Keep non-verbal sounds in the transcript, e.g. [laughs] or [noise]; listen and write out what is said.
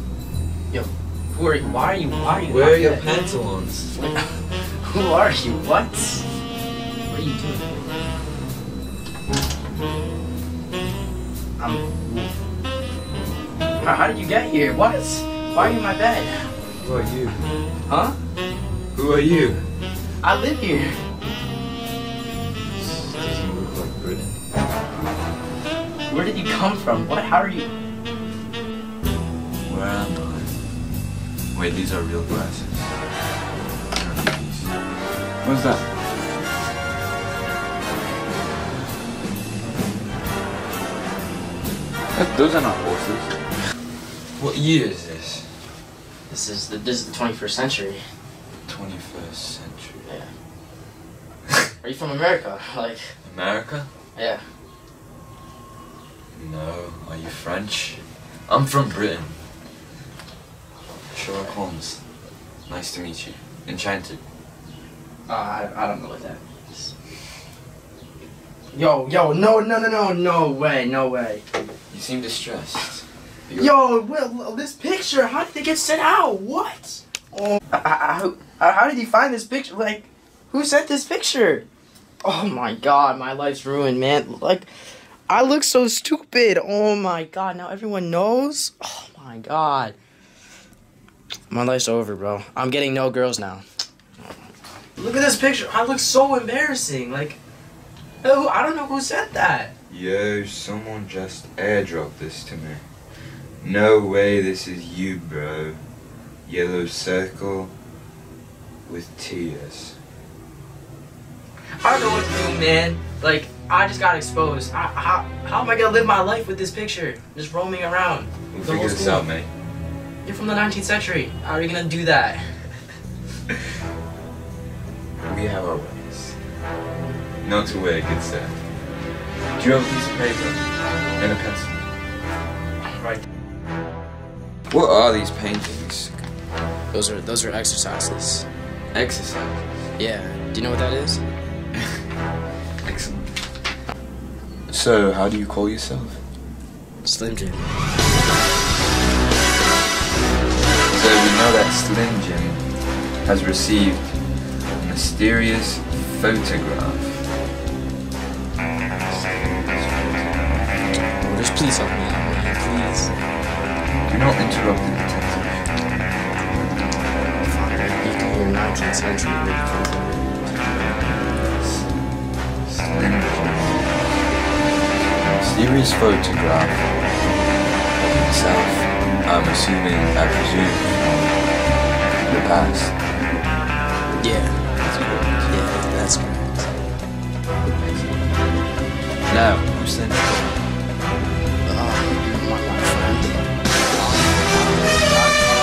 Who are you? Why are you? Why are you? Where are your pantaloons? [laughs] Who are you? What? What are you doing? I'm. How, how did you get here? What? Why are you in my bed? Who are you? Huh? Who are you? I live here. This Doesn't look like Britain. Where did you come from? What? How are you? Where am I? Wait, these are real glasses. I don't need these. What's that? That- Those are not horses. What year is this? This is the this is the 21st century. 21st century. Yeah. [laughs] Are you from America? [laughs] Like, America? yeah. No. Are you French? I'm from Britain. Sherlock Holmes. Nice to meet you. Enchanted. Uh, I, I don't know what that is. Yo, yo, no, no, no, no, no way, no way. You seem distressed. You- Yo, Will, this picture, how did it get sent out? What? Oh, how, how, how did you find this picture? Like, who sent this picture? Oh my god, my life's ruined, man. Like, I look so stupid. Oh my god, now everyone knows? Oh my god. My life's over, bro. I'm getting no girls now. Look at this picture. I look so embarrassing. Like, who, I don't know who sent that. Yo, someone just airdropped this to me. No way this is you, bro. Yellow circle with tears. I don't know what to do, man. Like, I just got exposed. I, how, how am I gonna live my life with this picture? Just roaming around. We'll figure this out, mate. You're from the 19th century. How are you gonna do that? We have our ways. Not to wear, good sir. Do you have a piece of paper and a pencil? Right. What are these paintings? Those are those are exercises. Exercises. Yeah. Do you know what that is? [laughs] Excellent. So, how do you call yourself? Slim Jim. Know that Slim Jim has received a mysterious photograph. Oh, just please help me out, man. Please. Do not interrupt the detective. You can hear 19th century. Slim Jim. Mysterious photograph of himself. I'm assuming, I presume, the past. Yeah. That's correct. Yeah, that's correct. Now, who sent it? My, my friend.